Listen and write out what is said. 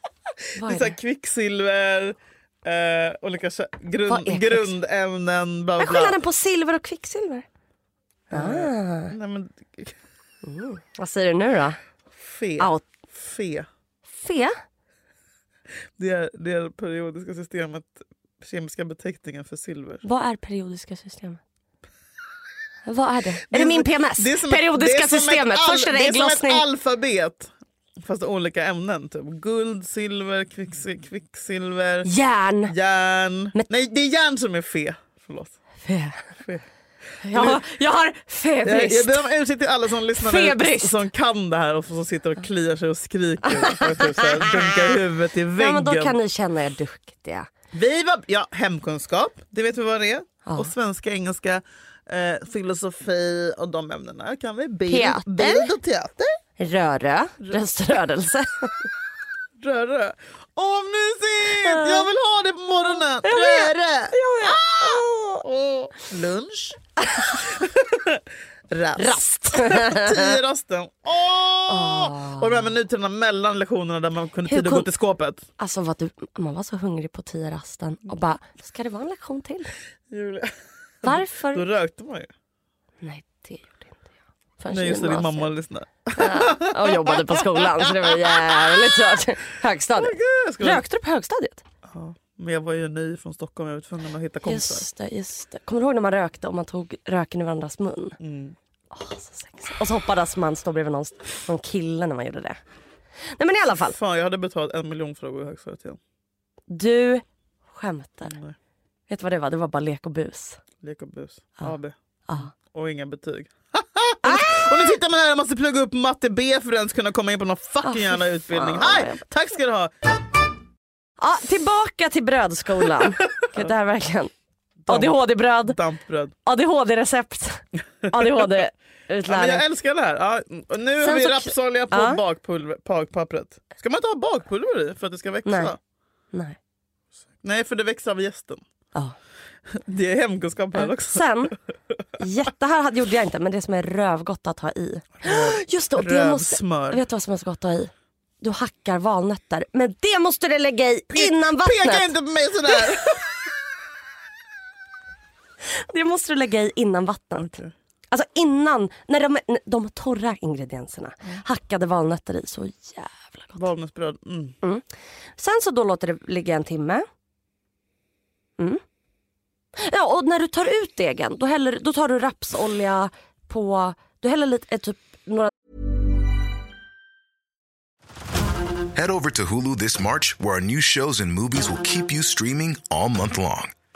Vad Det är är så här det? kvicksilver, eh, olika kä- Vad är grund, kvicksilver? grundämnen, bla Vad är bla. bla. skillnaden på silver och kvicksilver? Ah. Nej, men, Vad säger du nu då? fe. Out. fe. Fe? Det är det är periodiska systemet, kemiska beteckningen för silver. Vad är periodiska systemet? Vad är det? är det är min som- PMS? det är som ett- periodiska det är som ett systemet. al- Först är det ägglossning. Det är som ett alfabet. Fast olika ämnen. Typ. Guld, silver, kvicksil- kvicksilver, Järn. järn. Men- Nej, det är järn som är fe. Förlåt. Fe. Fe. Jag, har- jag har Jag, febrist. jag ber om ursäkt till alla som lyssnar där ute Febrist. som kan det här och som sitter och kliar sig och skriker. och typ så här dunkar huvudet i Ja, väggen. men då kan ni känna er duktiga. Vi var, ja, hemkunskap, det vet vi vad det är. Och svenska, engelska, eh, filosofi och de ämnena kan vi. Bild, Teater. bild och teater. Röra, röströrelse. Röre. Åh mysigt! Jag vill ha det på morgonen. Röre. Och lunch. Rast. Rast. Tio rasten. Åh! Och de här minuterna mellan lektionerna där man kunde Ah. Hur tid att gå kon- till skåpet. Alltså vad du, man var så hungrig på tio rasten och bara, ska det vara en lektion till? Julia. Då Varför? rökte man ju. Alltså, Nej, det gjorde inte jag. Förrän Nej just det, din gymnasiet. mamma lyssnade. Och jobbade på skolan så det var jävligt svårt. Högstadiet. Oh Jag skulle- Rökte du på högstadiet? Men jag var ju ny från Stockholm, jag var tvungen att hitta kompisar. Just det, just det. Kommer du ihåg när man rökte och man tog röken i varandras mun? Mm. Åh, så sexigt. Och så hoppades man stå bredvid någon, någon kille när man gjorde det. Nej men i alla fall. Fan jag hade betalat en miljon för att gå i högstadiet igen. Du skämtar. Nej. Vet du vad det var? Det var bara lek och bus. Lek och bus. Ah. AB. Ja. Och inga betyg. Ah! och nu tittar man här, jag måste plugga upp matte B för att ens kunna komma in på någon fucking Ah, fy jävla utbildning. fan. Hej! Tack ska du ha! Ja, tillbaka till brödskolan. Gud, det här är verkligen. ADHD-bröd, Dampbröd. ADHD-recept, Ja, men jag ADHD-utlärning. älskar det här. Ja, och nu Sen har vi så- rapsolja på Ja. bakpulver, bakpappret. Ska man inte ha bakpulver i för att det ska växa? Nej. Nej. Nej, för det växer av gästen. Ja. Det är hemkunskap här också. Sen, jätte, här hade- gjorde jag inte, men det som är rövgott att ha i. Just det, och det måste, Rövsmör. vet du vad som är så gott att ha i? Du hackar valnötter, men det måste du lägga i innan Peka vattnet. inte på mig sådär! Det måste du lägga i innan vattnet. Alltså innan, när de, när de torra ingredienserna. Hackade valnötter i, så jävla gott. Valnötsbröd. Mm. Sen så då låter det ligga en timme. Mm. Ja, och när du tar ut degen, då, häller, då tar du rapsolja på... Du häller lite, eh, typ några Head over to Hulu this March, where our new shows and movies will keep you streaming all month long.